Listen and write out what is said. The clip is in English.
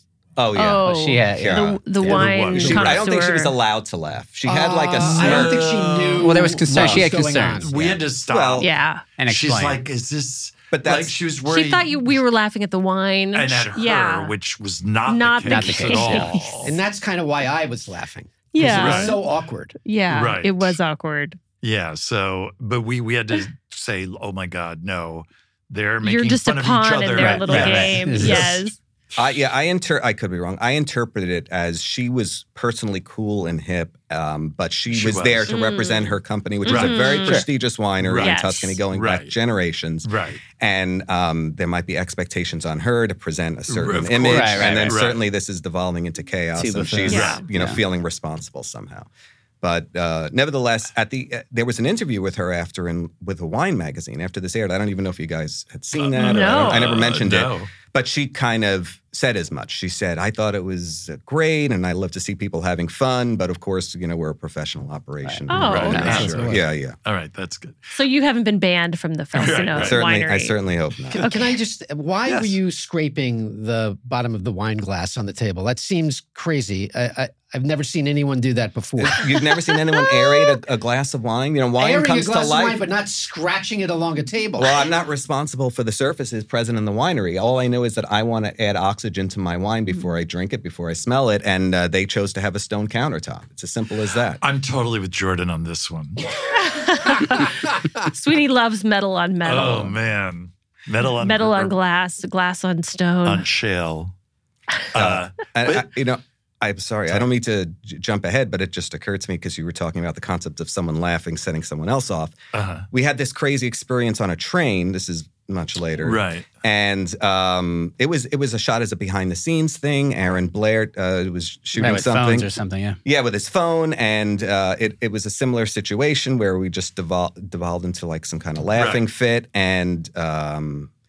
Oh yeah, Oh, she had- yeah. the, the wine. She- I don't think she was connoisseur. allowed to laugh. She had like a Uh, smirk. I don't think she knew Well, there was concern. what She had was going on. concerns. We had to stop. Well, Yeah. And she's explain. like, "Is this?" But that's like she was worried. She thought you we were laughing at the wine and at her, Yeah. which was not, Not the the case, at case. all. And that's kind of why I was laughing. 'Cause Yeah. It was Right. so awkward. Yeah, Right. it was awkward. Yeah. So, but we we had to say, "Oh my God, no!" They're making You're just fun a of pawn each in other. their little game. Yes. I, yeah, I inter. I could be wrong. I interpreted it as she was personally cool and hip, um, but she, She was, was. there to Mm. represent her company, which Right. is a very Mm. prestigious winery Right. in Yes. Tuscany, going Right. back generations. Right. And um, there might be expectations on her to present a certain of course. image, Right, right, and then right. certainly this is devolving into chaos, To the and she's thing. Yeah. you know Yeah. feeling responsible somehow. But uh, nevertheless, at the uh, there was an interview with her after in with a wine magazine after this aired. I don't even know if you guys had seen Uh, that. or I no. don't- I, never mentioned Uh, no. it. But she kind of said as much. She said, "I thought it was uh, great, and I love to see people having fun, but of course, you know, we're a professional operation. Oh, Right, okay. that's Sure. what it yeah, was. yeah. All right, that's good. So you haven't been banned from the Felsino Certainly, Uh, winery. I certainly hope not. Can, can I just? Why Yes. were you scraping the bottom of the wine glass on the table? That seems crazy. I, I, I've never seen anyone do that before. You've never seen anyone aerate a, a glass of wine. You know, wine Airing a comes to glass of life. wine, but not scratching it along a table. Well, I'm not responsible for the surfaces present in the winery. All I know is that I want to add oxygen to my Mm. wine before I drink it, before I smell it, and uh, they chose to have a stone countertop. It's as simple as that. I'm totally with Jordan on this one. Sweeney loves metal on metal. Oh man, metal on metal on or- glass, glass on stone. on shale. Uh-huh. Uh, And I, you know, I'm sorry, I don't mean to j- jump ahead, but it just occurred to me because you were talking about the concept of someone laughing, setting someone else off. Uh-huh. We had this crazy experience on a train. This is much later, Right. And um, it was it was a shot as a behind the scenes thing. Aaron Blair uh, was shooting Right, with something phones or something, yeah. Yeah, with his phone, and uh, it it was a similar situation where we just devolved devolved into like some kind of laughing Right. fit. And um,